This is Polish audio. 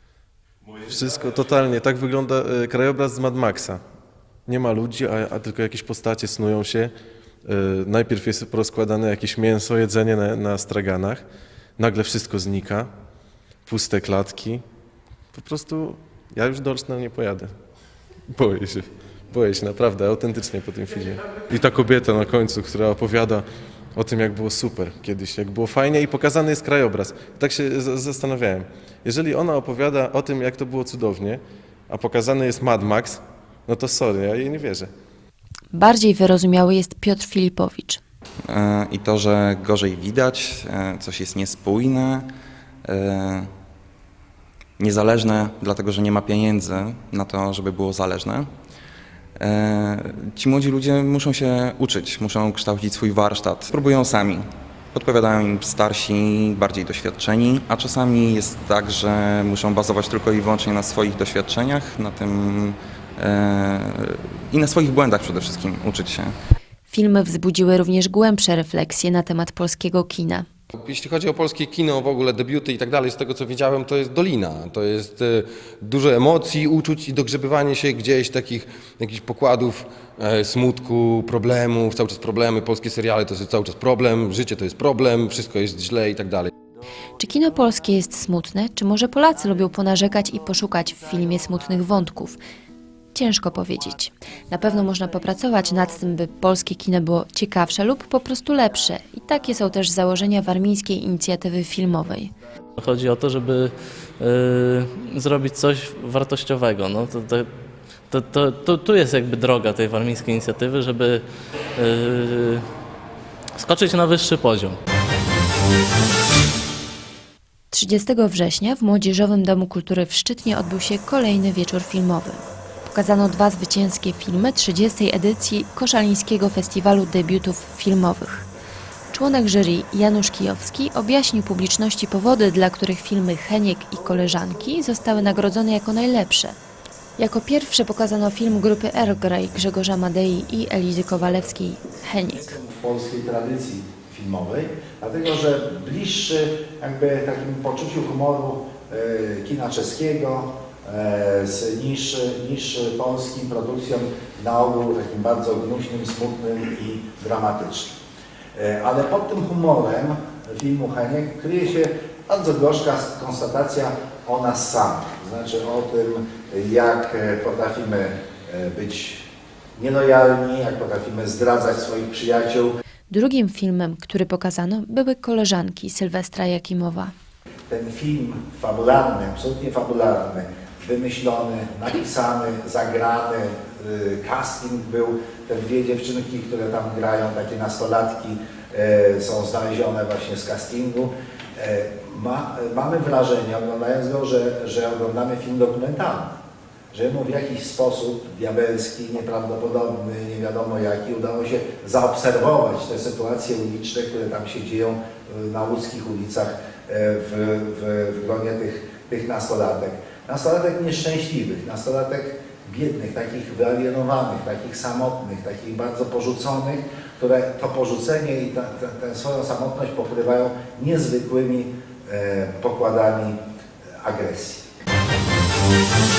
Wszystko totalnie. Tak wygląda e, krajobraz z Mad Maxa. Nie ma ludzi, a, a tylko jakieś postacie snują się. E, najpierw jest porozkładane jakieś mięso, jedzenie na, na straganach. Nagle wszystko znika. Puste klatki. Po prostu ja już do Olsztyna nie pojadę. Boję się. Boję się naprawdę, autentycznie po tym filmie. I ta kobieta na końcu, która opowiada o tym, jak było super kiedyś, jak było fajnie i pokazany jest krajobraz. Tak się zastanawiałem. Jeżeli ona opowiada o tym, jak to było cudownie, a pokazany jest Mad Max, no to sorry, ja jej nie wierzę. Bardziej wyrozumiały jest Piotr Filipowicz. E, i to, że gorzej widać, e, coś jest niespójne, e, niezależne, dlatego że nie ma pieniędzy na to, żeby było zależne. Ci młodzi ludzie muszą się uczyć, muszą kształcić swój warsztat. Próbują sami. Podpowiadają im starsi, bardziej doświadczeni, a czasami jest tak, że muszą bazować tylko i wyłącznie na swoich doświadczeniach, na tym i na swoich błędach przede wszystkim uczyć się. Filmy wzbudziły również głębsze refleksje na temat polskiego kina. Jeśli chodzi o polskie kino, w ogóle debiuty i tak dalej, z tego co widziałem, to jest dolina. To jest e, dużo emocji, uczuć i dogrzebywanie się gdzieś takich jakichś pokładów e, smutku, problemów, cały czas problemy. Polskie seriale to jest cały czas problem, życie to jest problem, wszystko jest źle i tak dalej. Czy kino polskie jest smutne, czy może Polacy lubią ponarzekać i poszukać w filmie smutnych wątków? Ciężko powiedzieć. Na pewno można popracować nad tym, by polskie kino było ciekawsze lub po prostu lepsze. I takie są też założenia warmińskiej inicjatywy filmowej. Chodzi o to, żeby y, zrobić coś wartościowego. No, to, to, to, to, to, tu jest jakby droga tej warmińskiej inicjatywy, żeby y, skoczyć na wyższy poziom. 30 września w Młodzieżowym Domu Kultury w Szczytnie odbył się kolejny wieczór filmowy. Pokazano dwa zwycięskie filmy 30. edycji Koszalińskiego Festiwalu Debiutów Filmowych. Członek jury Janusz Kijowski objaśnił publiczności powody, dla których filmy Heniek i Koleżanki zostały nagrodzone jako najlepsze. Jako pierwszy pokazano film grupy Earl Grey Grzegorza Madei i Elizy Kowalewskiej Heniek. w polskiej tradycji filmowej, dlatego że bliższy jakby takim poczuciu humoru e, kina czeskiego niż, niż polskim produkcjom na ogół takim bardzo gnuśnym, smutnym i dramatycznym. E, Ale pod tym humorem filmu Heniek kryje się bardzo gorzka konstatacja o nas samych, to znaczy o tym, jak e, potrafimy e, być nielojalni, jak potrafimy zdradzać swoich przyjaciół, Drugim filmem, który pokazano, były Koleżanki Sylwestra Jakimowa. ten film fabularny, absolutnie fabularny, wymyślony, napisany, zagrany, y, casting był, te dwie dziewczynki, które tam grają, takie nastolatki, y, są znalezione właśnie z castingu. Y, Ma, mamy wrażenie, oglądając go, że, że oglądamy film dokumentalny, że mu w jakiś sposób diabelski, nieprawdopodobny, nie wiadomo jaki, udało się zaobserwować te sytuacje uliczne, które tam się dzieją na łódzkich ulicach w, w, w gronie tych, tych nastolatek. Nastolatek nieszczęśliwych, nastolatek biednych, takich wyalienowanych, takich samotnych, takich bardzo porzuconych, które to porzucenie i tę swoją samotność pokrywają niezwykłymi e, pokładami agresji.